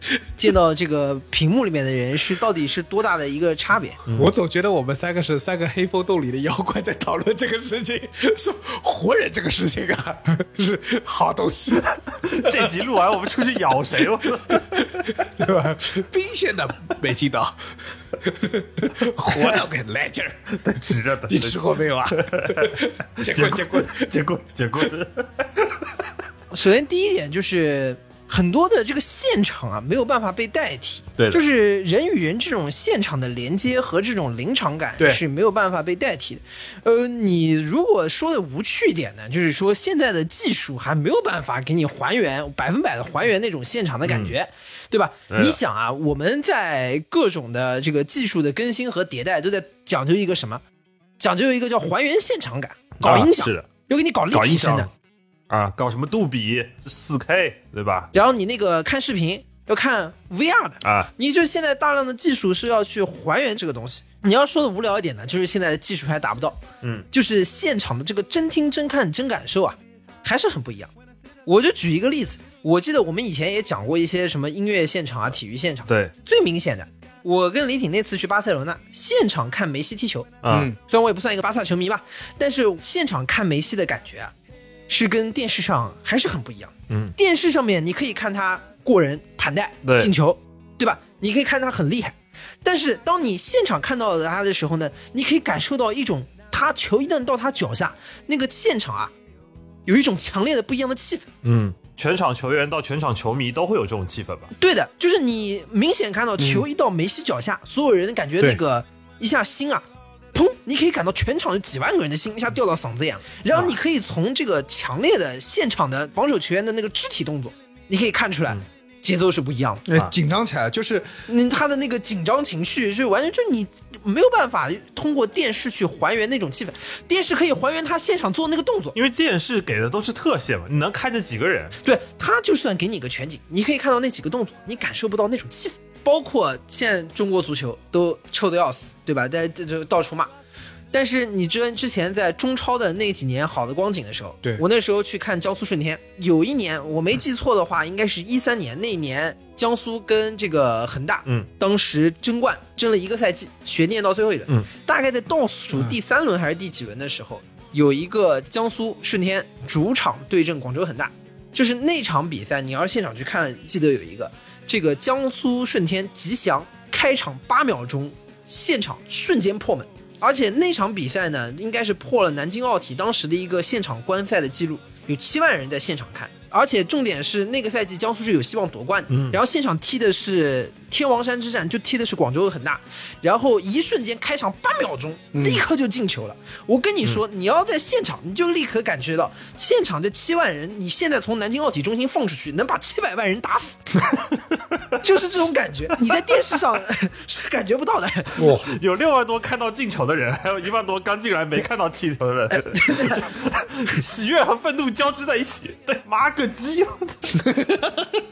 见到这个屏幕里面的人是到底是多大的一个差别。我总觉得我们三个是三个黑风洞里的妖怪在讨论这个事情， 是活人这个事情啊， 是好东西， 这集录完，我们出去咬谁？我操！ 对吧？冰鲜的北京岛， 活的我给你来劲儿，指着 的你吃过没有啊？结棍结棍，结棍结棍，首先第一点就是很多的这个现场啊，没有办法被代替。对的就是人与人这种现场的连接和这种临场感对是没有办法被代替的。呃，你如果说的无趣一点呢，就是说现在的技术还没有办法给你还原百分百的还原那种现场的感觉，对吧？嗯的你想啊，我们在各种的这个技术的更新和迭代，都在讲究一个什么？讲究一个叫还原现场感，搞音响，啊是的，要给你搞立搞体音声响的。啊，搞什么杜比、四 K，对吧？然后你那个看视频要看 VR 的，啊，你就现在大量的技术是要去还原这个东西。你要说的无聊一点呢，就是现在的技术还达不到，嗯，就是现场的这个真听、真看、真感受啊，还是很不一样。我就举一个例子，我记得我们以前也讲过一些什么音乐现场啊、体育现场，对最明显的，我跟李挺那次去巴塞罗那，现场看梅西踢球，啊，嗯虽然我也不算一个巴萨球迷吧，但是现场看梅西的感觉啊，是跟电视上还是很不一样。嗯，电视上面你可以看他过人、盘带、对进球，对吧？你可以看他很厉害，但是当你现场看到他的时候呢，你可以感受到一种他球一旦到他脚下，那个现场啊，有一种强烈的不一样的气氛。嗯，全场球员到全场球迷都会有这种气氛吧？对的，就是你明显看到球一到梅西脚下，所有人感觉那个一下心啊，砰！你可以感到全场有几万个人的心一下掉到嗓子眼了。然后你可以从这个强烈的现场的防守球员的那个肢体动作，你可以看出来。节奏是不一样的，哎紧张起来就是你他的那个紧张情绪是完全就你没有办法通过电视去还原那种气氛，电视可以还原他现场做的那个动作，因为电视给的都是特写嘛，你能看见几个人？对他就算给你个全景，你可以看到那几个动作，你感受不到那种气氛。包括现在中国足球都臭的要死，对吧？大家这就到处骂。但是你之之前在中超的那几年好的光景的时候，对我那时候去看江苏舜天，有一年我没记错的话，应该是一三年那一年，江苏跟这个恒大，嗯，当时争冠争了一个赛季，悬念到最后一轮，嗯，大概在倒数第三轮还是第几轮的时候，有一个江苏舜天主场对阵广州恒大，就是那场比赛，你要是现场去看，记得有一个这个江苏舜天吉祥开场八秒钟，现场瞬间破门，而且那场比赛呢，应该是破了南京奥体当时的一个现场观赛的记录，有七万人在现场看，而且重点是那个赛季江苏是有希望夺冠的，然后现场踢的是天王山之战就踢的是广州恒大，然后一瞬间开场八秒钟，立刻就进球了。我跟你说，你要在现场，你就立刻感觉到现场这七万人，你现在从南京奥体中心放出去，能把七百万人打死，就是这种感觉。你在电视上 是感觉不到的。哇，有六万多看到进球的人，还有一万多刚进来没看到进球的人， 喜悦和愤怒交织在一起。对，妈个鸡！我操